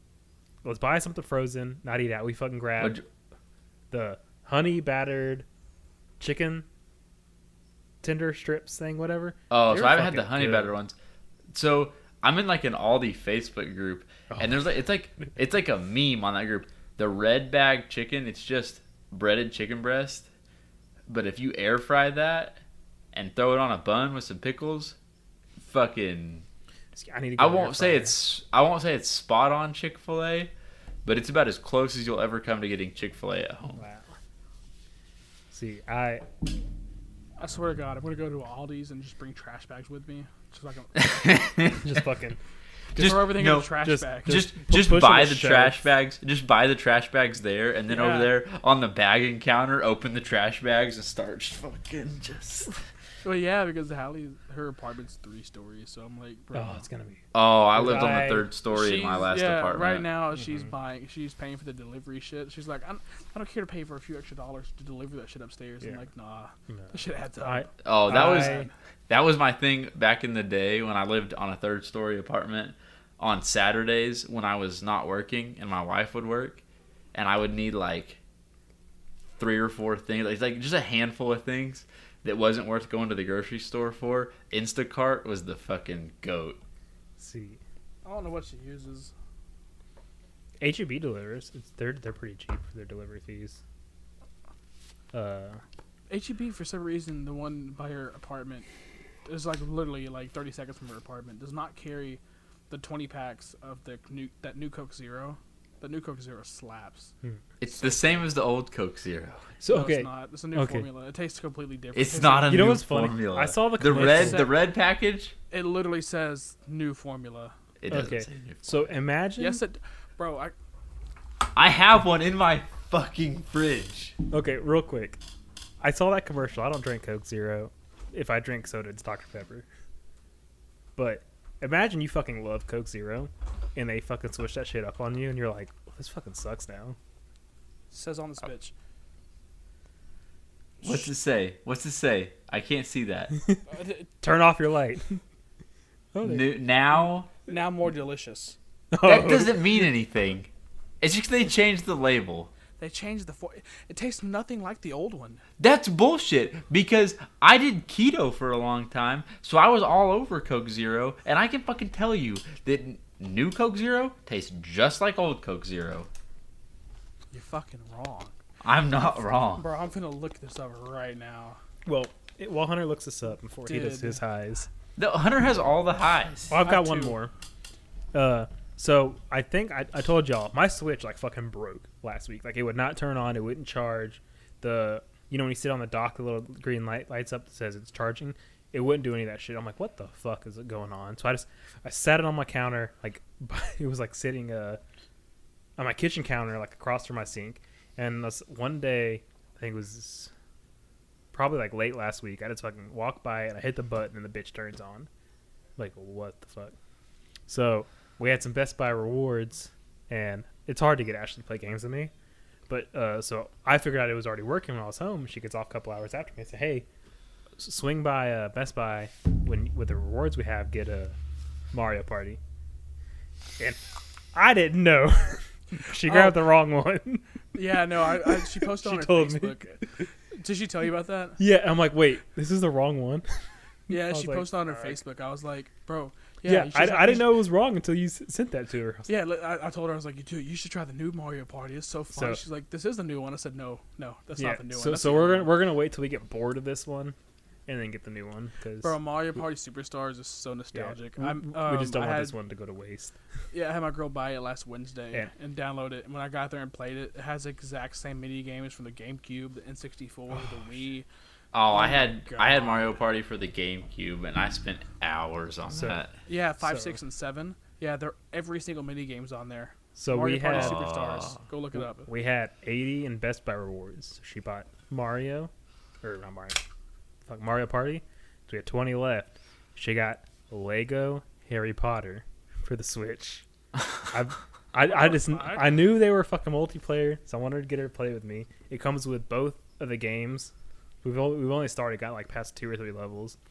let's buy something frozen, not eat out. We fucking grabbed What'd you- the honey battered chicken tender strips thing, whatever. oh. They So were I've had the fucking honey good. batter ones. So I'm in like an Aldi Facebook group, Oh. and there's like it's like it's like a meme on that group. The red bag chicken. It's just breaded chicken breast, but if you air fry that and throw it on a bun with some pickles, fucking I need. To I get an air won't say fryer. it's I won't say it's spot on Chick Fil A, but it's about as close as you'll ever come to getting Chick Fil A at home. Wow. See, I I swear to God, I'm gonna go to Aldi's and just bring trash bags with me. Just like a- just fucking just throw everything in no, a trash just- bag. Just Just just push buy on the the shelf. trash bags. Just buy the trash bags there, and then Yeah. over there on the bagging counter, open the trash bags and start just fucking just. well, yeah, because Hallie, her apartment's three stories, so I'm like, bro. oh, it's gonna be Oh, I lived on Right. the third story in my She's- last yeah, apartment. Right now, she's Mm-hmm. buying, she's paying for the delivery shit. She's like, I'm, I don't care to pay for a few extra dollars to deliver that shit upstairs. I'm Yeah. like, nah, No. that shit adds up. I Oh, that was I- that was my thing back in the day when I lived on a third story apartment on Saturdays when I was not working and my wife would work and I would need like three or four things like, like just a handful of things that wasn't worth going to the grocery store for. Instacart was the fucking goat. see. I don't know what she uses. HEB delivers. E It's, they're they're pretty cheap for their delivery fees. Uh, HEB E for some reason the one by her apartment is like literally like 30 seconds from her apartment does not carry the 20 packs of the new that new Coke Zero. The new Coke Zero slaps. It's the same as the old Coke Zero. So No, okay, It's not. It's a new Okay. formula. It tastes completely different. It's It not a You know new what's funny? formula. I saw the the commercial. red the red package. It literally says new formula. It doesn't okay. say new. So imagine. Yes, it. Bro, I, I have one in my fucking fridge. Okay, real quick. I saw that commercial. I don't drink Coke Zero. If I drink soda, it's Dr. Pepper. But imagine you fucking love Coke Zero and they fucking switch that shit up on you and you're like, this fucking sucks now. says on this bitch. What's it say? What's it say? I can't see that. Uh, d- Turn off your light. oh, they- new, now now more delicious. that Oh. doesn't mean anything. It's just they changed the label. They changed the for. It tastes nothing like the old one. That's bullshit because I did keto for a long time, so I was all over Coke Zero, and I can fucking tell you that n- new Coke Zero tastes just like old Coke Zero. You're fucking wrong, I'm not wrong. bro. I'm gonna look this up right now. Well, it, while Hunter looks this up before he does Dude. his highs. The Hunter has all the highs. Well, I've I got one too. more. Uh, so I think I, I told y'all my Switch like fucking broke last week. Like it would not turn on. It wouldn't charge. The you know when you sit on the dock, the little green light lights up that says it's charging. It wouldn't do any of that shit. I'm like, what the fuck is going on? So I just I sat it on my counter. Like it was like sitting uh on my kitchen counter, like across from my sink. And this one day, I think it was probably like late last week. I just fucking walked by it. I hit the button and the bitch turns on. Like what the fuck? So we had some Best Buy rewards, and it's hard to get Ashley to play games with me. But uh, so I figured out it was already working when I was home. She gets off a couple hours after me. I said, "Hey, s- swing by uh, Best Buy when with the rewards we have, get a Mario Party." And I didn't know. she grabbed the wrong one. Yeah, no. I, I she posted on She her told me. Facebook. Did she tell you about that? yeah, I'm like, wait, this is the wrong one. I Yeah, was she like, posted on her "Fuck." Facebook. I was like, bro. Yeah, Yeah, you should try- I, I you didn't know it was wrong until you s- sent that to her. I was should- Yeah, li- I, I told her I was like, you do. You should try the new Mario Party. It's so fun. So- She's like, this is the new one. I said, no, no, that's yeah. not the new so one. That's so the we're old gonna one." we're gonna wait till we get bored of this one, and then get the new one because Bro, Mario Party Superstars is so nostalgic. I'm, um, we just don't I want had, this one to go to waste. Yeah, I had my girl buy it last Wednesday Yeah. and download it. And when I got there and played it, it has the exact same mini games from the GameCube, the N64, the Wii. Oh, I my had I had God. Mario Party for the GameCube, and I spent hours on So- that. Yeah, five, So- six, and seven. Yeah, they're every single mini game's on there. So Mario we Party had Superstars. Go look it up. we had eighty in Best Buy rewards. She bought Mario, or not Mario, fuck Mario Party. So we had twenty left. She got Lego Harry Potter for the Switch. I've, I I just Fuck. I knew they were fucking multiplayer, so I wanted to get her to play with me. It comes with both of the games. We've only, we've only started got like past two or three levels.